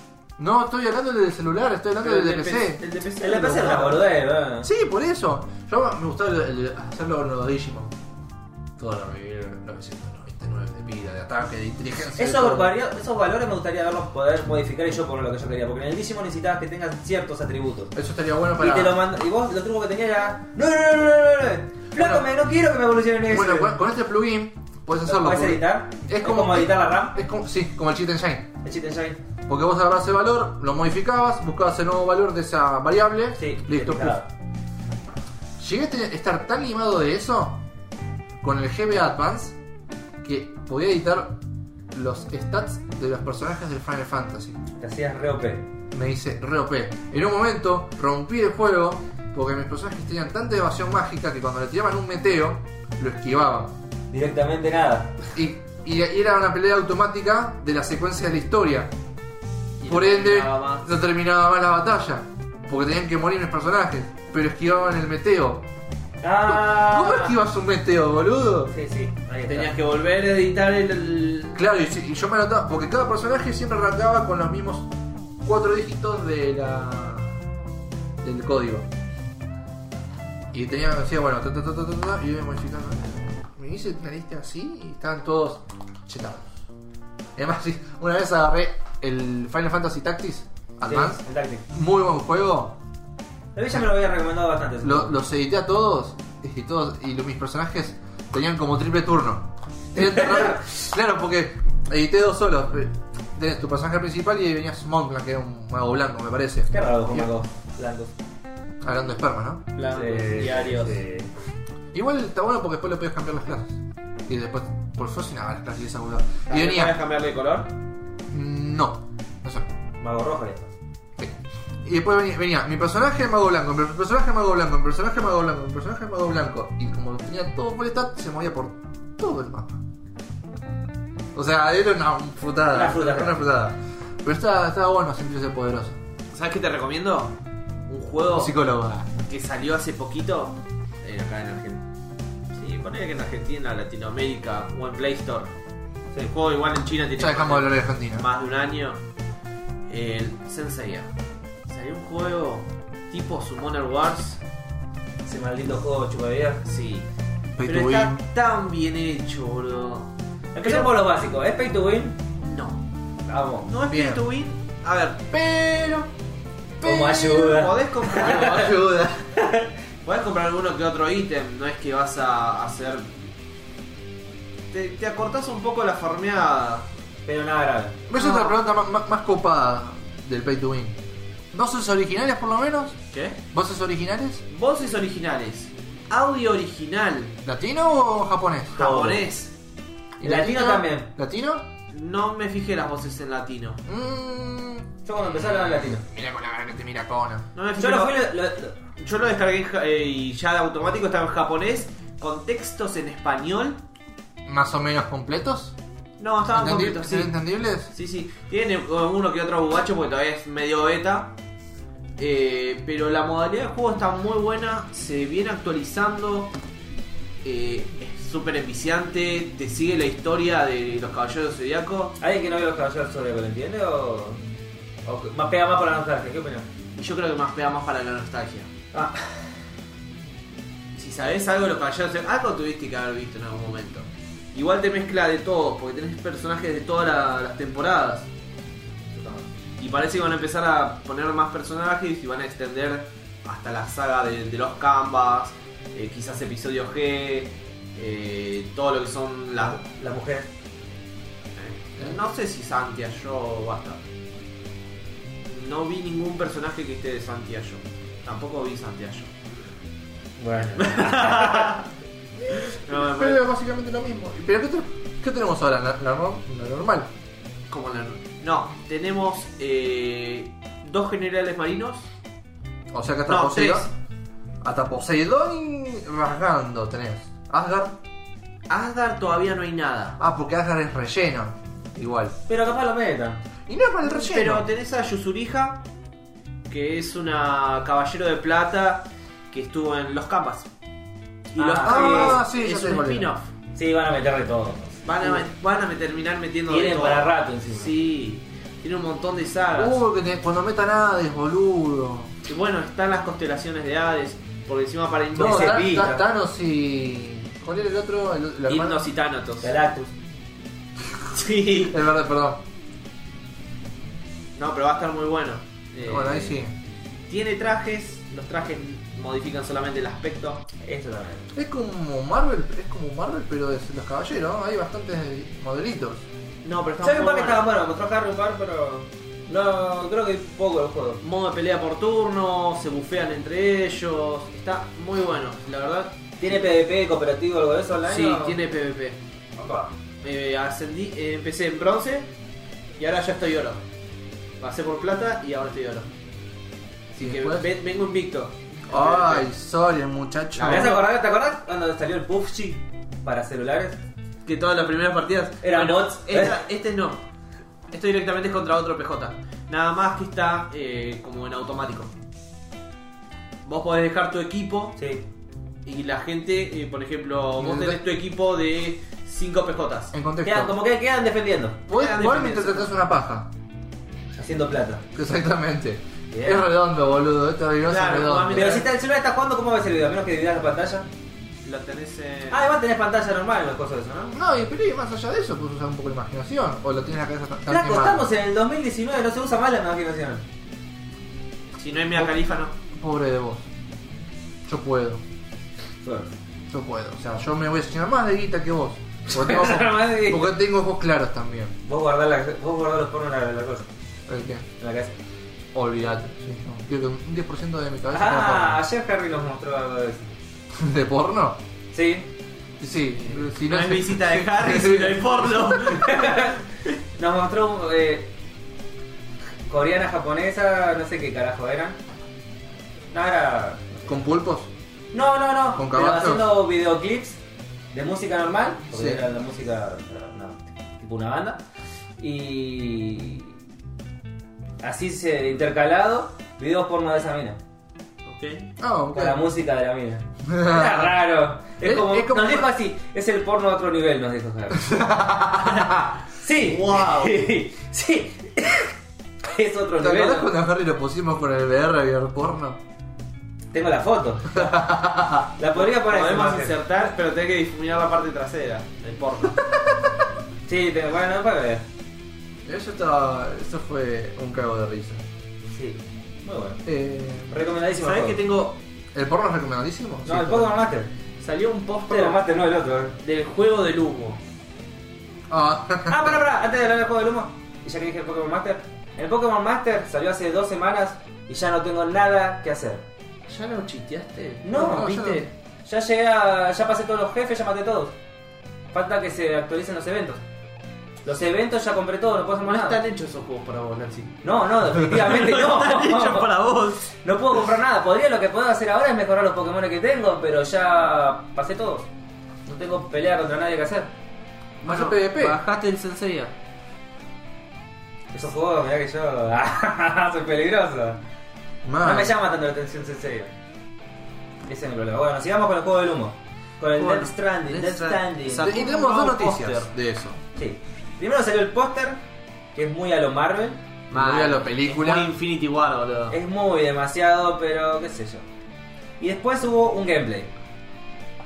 No, estoy hablando del celular, estoy hablando del de PC. El de PC. El de PC es una boludez, ¿verdad? Sí, por eso. Yo me gustaba el- el- hacerlo con los Digimon. Todo lo revivir 999 de vida, de ataque, de inteligencia. de Esos, todo. vario- esos valores me gustaría verlos poder modificar y yo poner lo que yo quería, porque en el Digimon necesitabas que tengan ciertos atributos. Eso estaría bueno Y te para. lo manda- y vos los trucos que tenías era. No, no, no, no, no, no, no. Bueno. Flaco, me- no quiero que me evolucionen eso. Bueno, con, con este plugin puedes ¿Lo hacerlo. podés porque- editar? Es Es como, como editar la RAM. Es como, sí, como el cheat engine. El cheat engine. Porque vos agarrás el valor, lo modificabas, buscabas el nuevo valor de esa variable. Sí, listo, puf. claro. Llegué a tener- estar tan limado de eso con el GB Advance que podía editar los stats de los personajes del Final Fantasy. Te hacías re OP. Me hice re OP. En un momento rompí el juego porque mis personajes tenían tanta evasión mágica que cuando le tiraban un meteo lo esquivaban. Directamente nada. Y, y era una pelea automática de la secuencia de la historia. Por ende, no terminaba más la batalla porque tenían que morir mis personajes, pero esquivaban el meteo. Ah. ¿Cómo esquivas un meteo, boludo? Sí, sí, ahí está. Tenías que volver a editar el. el- Claro, y, sí, y yo me anotaba, porque cada personaje siempre arrancaba con los mismos cuatro dígitos de la del código. Y tenía, decía, bueno, ta, ta, ta, ta, ta, ta, y iba modificando. Me hice una lista así y estaban todos chetados. Además, sí, una vez agarré el Final Fantasy Tactics Sí, Advance, el táctil. muy buen juego, Lo vi, ya me lo había recomendado bastante. lo- los edité a todos y todos y los- mis personajes tenían como triple turno. Era tan raro. claro, porque edité dos solos. pe- Tenés tu personaje principal y venías Monclan, que era un mago blanco, me parece. Qué raro con Marco Blanco. Hablando de esperma, ¿no? Blancos, Sí, diarios. sí. Igual está bueno porque después le podías cambiar las clases. Y después, por fascinaba las clases de esa boluda. Ah, Y ¿le podés venía, cambiarle de color? no, no sé. Mago Rojo le estás. Y después venía, venía mi personaje mago blanco, mi personaje mago blanco, mi personaje mago blanco, mi personaje mago blanco. Y como tenía todo por estat, se movía por todo el mapa. O sea, era una frutada. Una fruta. Una frutada. Pero estaba, estaba bueno sentirse poderoso. ¿Sabes qué te recomiendo? Un juego Psicóloga. que salió hace poquito. eh, acá en Argentina. Sí, ponele que en Argentina, Latinoamérica o en Play Store. El juego igual en China tiene Ya dejamos de más, hablar de, de Argentina. más de un año. El Senseiya. Salió un juego tipo Summoner Wars. Ese maldito juego chupavía. Sí. Pay to Pero win. está tan bien hecho, boludo. Empecemos por lo básico. ¿Es pay to win? No. Vamos. No es Bien. pay to win. A ver, Pero. Como ayuda. podés comprar. Ayuda. Podés comprar alguno que otro ítem, no es que vas a hacer. Te, te acortás un poco la farmeada. Pero nada grave. ¿Ves No. otra pregunta más, más- más copada del Pay to Win? ¿Voces originales por lo menos? ¿Qué? ¿Voces originales? Voces originales. Audio original. ¿Latino o japonés? Japonés. ¿Y Latino también. ¿Latino? No me fijé las voces en latino. Mmm. Yo cuando empecé hablaba en latino. Mira con la cara que te mira Conan. No me fijé Yo lo la- fui. Lo, lo- lo- Yo lo descargué en ja- eh, y ya de automático estaba en japonés. Con textos en español. ¿Más o menos completos? No, estaban ¿Entendi- completos, sí. ¿Entendibles? Sí, sí. Tiene uno que otro bugacho porque todavía es medio beta. Eh, pero la modalidad de juego está muy buena, se viene actualizando. eh, es súper enviciante, te sigue la historia de los caballeros zodiacos. ¿Alguien que no vio los caballeros sobre lo entiende o.? o que- más pega más por la nostalgia, ¿qué opinas? Y yo creo que más pega más para la nostalgia. Ah. Si sabes algo de los caballeros zodiacos, algo tuviste que haber visto en algún momento. Igual te mezcla de todo, porque tenés personajes de todas la- las temporadas. Y parece que van a empezar a poner más personajes y van a extender hasta la saga de, de los Canvas, eh, quizás episodio G, eh, todo lo que son las. La mujer. eh, No sé si Santi yo o basta. No vi ningún personaje que esté de Santi yo. Tampoco vi Santi yo. Bueno, No, me- Pero es básicamente lo mismo. ¿Pero qué, te- qué tenemos ahora? ¿La, la no- la normal? como la- No, tenemos eh, dos generales marinos. O sea que hasta No, tres. Poseidón. Hasta Poseidón y rasgando tenés. Asgard. Asgard todavía no hay nada. Ah, porque Asgard es relleno. Igual. Pero capaz lo metan. Y no es para Ah, el relleno. Pero tenés a Yuzurija, que es una caballero de plata que estuvo en Los Campas. Y Ah, los ah, Campas sí, ya es sé un cuál es. spin-off. Sí, van a meter de todo. Van a, van a terminar metiendo de Tienen todo. para rato encima. Sí, tiene un montón de sagas. Uh, que te- cuando meta Hades, boludo. Y bueno, están las constelaciones de Hades, porque encima para No, himnos, Ese Ta- pita. Ta- Thanos y. ¿Cuál era el otro? El, el hermano. himnos y tánatos. Galactus. Sí. El verde, perdón. No, pero va a estar muy bueno. Eh, Ah, bueno, ahí sí. Tiene trajes, los trajes modifican solamente el aspecto. Esto también. Es como Marvel, es como Marvel, pero de los caballeros. ¿no? Hay bastantes modelitos. No, pero Yo está vi muy un par bueno. que estaba bueno, mostró acá un par, pero. No, creo que poco el juego. Modo de pelea por turno, se bufean entre ellos. Está muy bueno, la verdad. ¿Tiene PvP cooperativo o algo de eso online? Sí, o- tiene PvP. Opa. Eh, ascendí, eh, empecé en bronce y ahora ya estoy oro. Pasé por plata y ahora estoy oro. Así ¿Y que después? ve- vengo invicto. Ay, sorry, muchacho. ¿Me vas a acordar- ¿Te acordás cuando salió el PUBG para celulares? Que todas las primeras partidas Eran Bueno, bots. esta- este no. Esto directamente es contra otro PJ. Nada más que está eh, como en automático. Vos podés dejar tu equipo Sí. y la gente, eh, por ejemplo, vos Mm, tenés tu equipo de 5 PJs. En Quedan, contexto. como que quedan defendiendo, Podés quedan jugar mientras te diferencias. haces una paja. haciendo plata. Exactamente. Bien. Es redondo, boludo. Este redondo Claro, es redondo. mami. Pero si está, el celular está jugando, ¿cómo ves el video? A menos que dividas la pantalla. La tenés en... Ah, además tenés pantalla normal en los cosas de eso, ¿no? No, y pero y más allá de eso, puedes usar un poco de imaginación. O lo tienes en la cabeza tan- tan Flaco, quemada. estamos en el 2019, no se usa más la imaginación. Si no hay Mia Califa, no. Pobre de vos. Yo puedo. Yo puedo. O sea, yo me voy a llenar más de guita que vos. Porque tengo, Más de guita. porque tengo ojos claros también. Vos guardás, la, vos guardás los pornos en la, la cosa, ¿El qué? en la casa. Olvídate. Sí, no. Creo que un 10% de mi cabeza Ah, ayer Harry nos mostró algo de eso. está porno. ¿De porno? Sí, Sí. Si No hay se- visita de Harry, si no hay porno. nos mostró eh, coreana, japonesa, no sé qué carajo eran. No, era... ¿Con pulpos? No, no, no. ¿Con pero caballos? haciendo videoclips de música normal, porque Sí. era la música, no, tipo una banda. Y. Así se intercalado, videos porno de esa mina. ok. Ah, ok. Con la música de la mina. Era raro. Es Es- como, es como- Nos dijo así: es el porno a otro nivel, nos dijo Javier. sí. Wow. sí. es otro ¿Te nivel. acordás cuando a Harry lo pusimos con el VR y el porno? Tengo la foto. la podría poner. Podemos Marcel. insertar, pero tenés que difuminar la parte trasera del porno. Sí, te- bueno, para ver. Eso, estaba, eso fue un cago de risa. Sí. Muy bueno. Eh, Recomendadísimo. ¿Sabés el que juego. tengo? ¿El porno es recomendadísimo? Sí, No, el Pokémon Master. Salió un póster Pokémon Master no el otro. eh. del juego del humo. Ah, Ah, pará, pará, antes de hablar del juego del humo. Y ya que dije el Pokémon Master. El Pokémon Master salió hace dos semanas y ya no tengo nada que hacer. ¿Ya lo chiteaste? No, No, viste. Ya llegué a. Ya pasé todos los jefes, ya maté todos. Falta que se actualicen los eventos. Los eventos ya compré todo, no puedo hacer No más están nada. hechos esos juegos para vos, Nancy. No, no, definitivamente no. vos. No puedo comprar nada. Podría lo que puedo hacer ahora es mejorar los Pokémon que tengo, pero ya pasé todos. No tengo pelea contra nadie que hacer. más PvP. Bajaste el Senseiya. Esos juegos, mirá que yo. soy peligroso. No Mal. me llama tanto la atención, en serio. Ese es mi problema. Bueno, sigamos con el juego del humo. Con el Bueno, Death Stranding. Death Death Stranding. Stranding. Y tenemos dos noticias de eso. Sí. Primero salió el póster, que es muy a lo Marvel. Mal. Voy a la película. Es muy Infinity War, boludo. Es muy demasiado, pero qué sé yo. Y después hubo un gameplay.